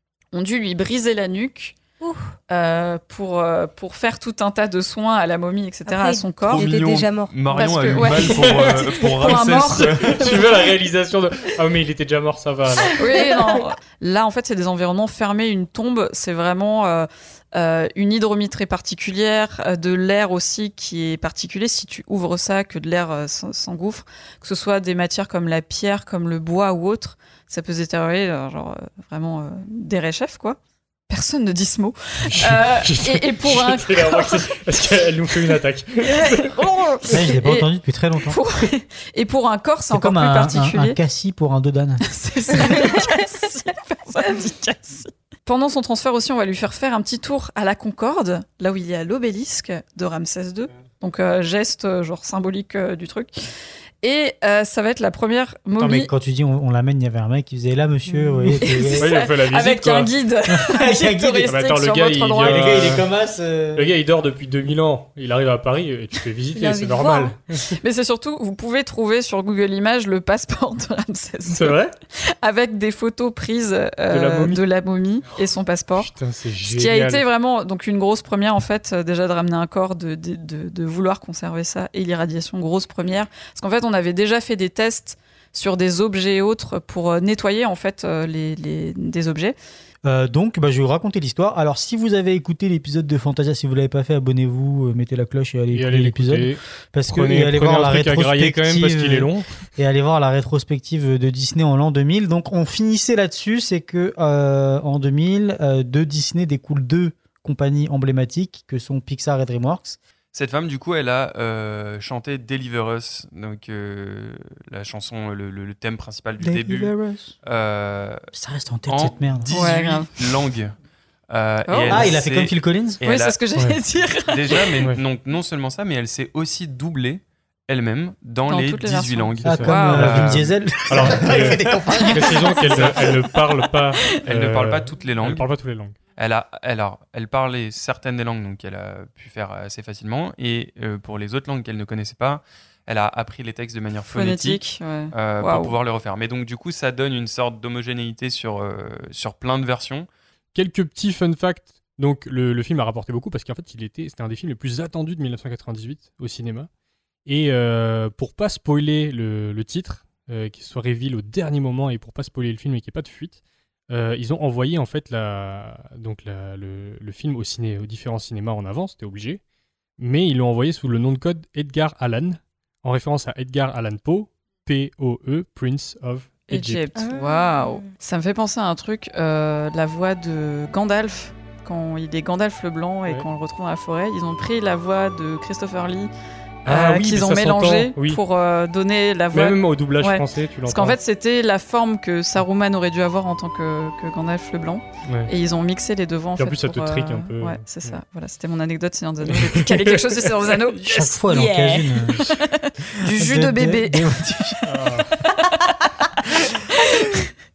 ont dû lui briser la nuque Ouh. euh, pour, euh, pour faire tout un tas de soins à la momie, etc., Après, à son Trop corps. Il était mignon. déjà mort. Marion Parce a que- eu ouais. mal pour, euh, pour Pour un Ramsès. mort. tu veux la réalisation de. Ah, mais il était déjà mort, ça va. alors. Oui, non. Là, en fait, c'est des environnements fermés. Une tombe, c'est vraiment euh, euh, une hydromie très particulière, euh, de l'air aussi qui est particulier. Si tu ouvres ça, que de l'air euh, s'en- s'engouffre, que ce soit des matières comme la pierre, comme le bois ou autre, ça peut se détériorer, euh, genre euh, vraiment euh, des réchefs, quoi. Personne ne dit ce mot. Euh, et, et pour un. J'étais là, Roxy, Parce qu'elle nous fait une attaque. Oh Ça, je l'ai pas Et- entendu depuis très longtemps. pour- et pour un corps, c'est C'est encore comme plus un, un, particulier. un cassis pour un dodane. C'est ça, Cassie. Personne dit Cassie. Pendant son transfert aussi, on va lui faire faire un petit tour à la Concorde, là où il y a l'obélisque de Ramsès II. Donc euh, geste euh, genre symbolique euh, du truc. Et euh, ça va être la première Non, mais momie quand tu dis on, on l'amène, il y avait un mec qui faisait là, monsieur, vous voyez. t'es- C'est Ouais, il a fait la visite. avec quoi. un guide Avec un guide. touristique Ah bah attends, le sur gars, votre il droit. vient- Le gars, il est comme as. euh, Le gars, il dort depuis 2000 ans. Il arrive à Paris et tu fais Il a visiter, envie c'est de normal. voir. Mais c'est surtout, vous pouvez trouver sur Google Images le passeport de Ramsès C'est II vrai avec des photos prises euh, la momie. de la momie et son passeport. Putain, c'est génial. Ce qui a été vraiment donc une grosse première en fait euh, déjà de ramener un corps, de, de, de- de vouloir conserver ça et l'irradiation grosse première parce qu'en fait on avait déjà fait des tests sur des objets et autres pour euh, nettoyer en fait euh, les, les- des objets. Euh, donc, bah, je vais vous raconter l'histoire. Alors, si vous avez écouté l'épisode de Fantasia, si vous l'avez pas fait, abonnez-vous, euh, mettez la cloche et allez Et écouter allez l'épisode. l'écouter. Parce que Prenez, et allez prenez voir un la truc à grailler quand rétrospective. euh, même parce qu'il est long. et aller voir la rétrospective de Disney en l'an 2000. Donc on finissait là-dessus, c'est que euh, en 2000, euh, de Disney découlent deux compagnies emblématiques que sont Pixar et DreamWorks. Cette femme, du coup, elle a euh, chanté Deliver Us, donc euh, la chanson, le, le- le thème principal du début, euh, Ça reste en tête en cette merde. 18 Ouais, grave. langues. Euh, Oh. et elle Ah, il a fait s'est- comme Phil Collins et oui, elle a- c'est ce que j'allais ouais. dire. Déjà, mais Ouais. non, non seulement ça, mais elle s'est aussi doublée elle-même dans, Dans les toutes les 18 versions. langues. Ah, ça. comme euh, Wow. Vin Diesel. Alors, Il fait des euh, campagnes. précisons qu'elle ne- elle ne parle pas. Elle ne euh, parle pas toutes les Elle langues. ne parle pas toutes les langues. Elle, a, elle, a- elle parlait certaines des langues, donc elle a pu faire assez facilement. Et euh, pour les autres langues qu'elle ne connaissait pas, elle a appris les textes de manière phonétique. Phonétique. ouais. euh, Waouh. pour pouvoir les refaire. Mais donc du coup, ça donne une sorte d'homogénéité sur, euh, sur plein de versions. Quelques petits fun facts. Donc, le, le film a rapporté beaucoup parce qu'en fait, il était, c'était un des films les plus attendus de 1998 au cinéma. Et euh, pour pas spoiler le, le titre, euh, qu'il soit reveal au dernier moment et pour pas spoiler le film et qu'il n'y ait pas de fuite, euh, ils ont envoyé en fait la, donc la- le, le film au ciné, aux différents cinémas en avance, c'était obligé. Mais ils l'ont envoyé sous le nom de code Edgar Allan, en référence à Edgar Allan Poe, P-O-E, Prince of Egypt. Egypt. Ah. Waouh. Ça me fait penser à un truc, euh, la voix de Gandalf. Quand il est Gandalf le blanc et Ouais. qu'on le retrouve dans la forêt, ils ont pris la voix de Christopher Lee Ah euh, oui, mais qu'ils ont ça s'entend, mélangée oui. pour euh, donner la voix Mais même au doublage Ouais. français, tu l'entends. Parce qu'en fait, c'était la forme que Saruman aurait dû avoir en tant que, que Gandalf le Blanc. Ouais. Et ils ont mixé les deux voix. En, Puis en fait, plus, ça pour, euh, te trique un peu. Ouais, c'est Ouais. ça. Voilà, c'était mon anecdote Seigneur des Anneaux. J'ai pu caler quelque chose du Seigneur des Anneaux. Chaque Yes. fois, elle en Yeah. cage une. euh Ah. Du jus de bébé. de- Ah.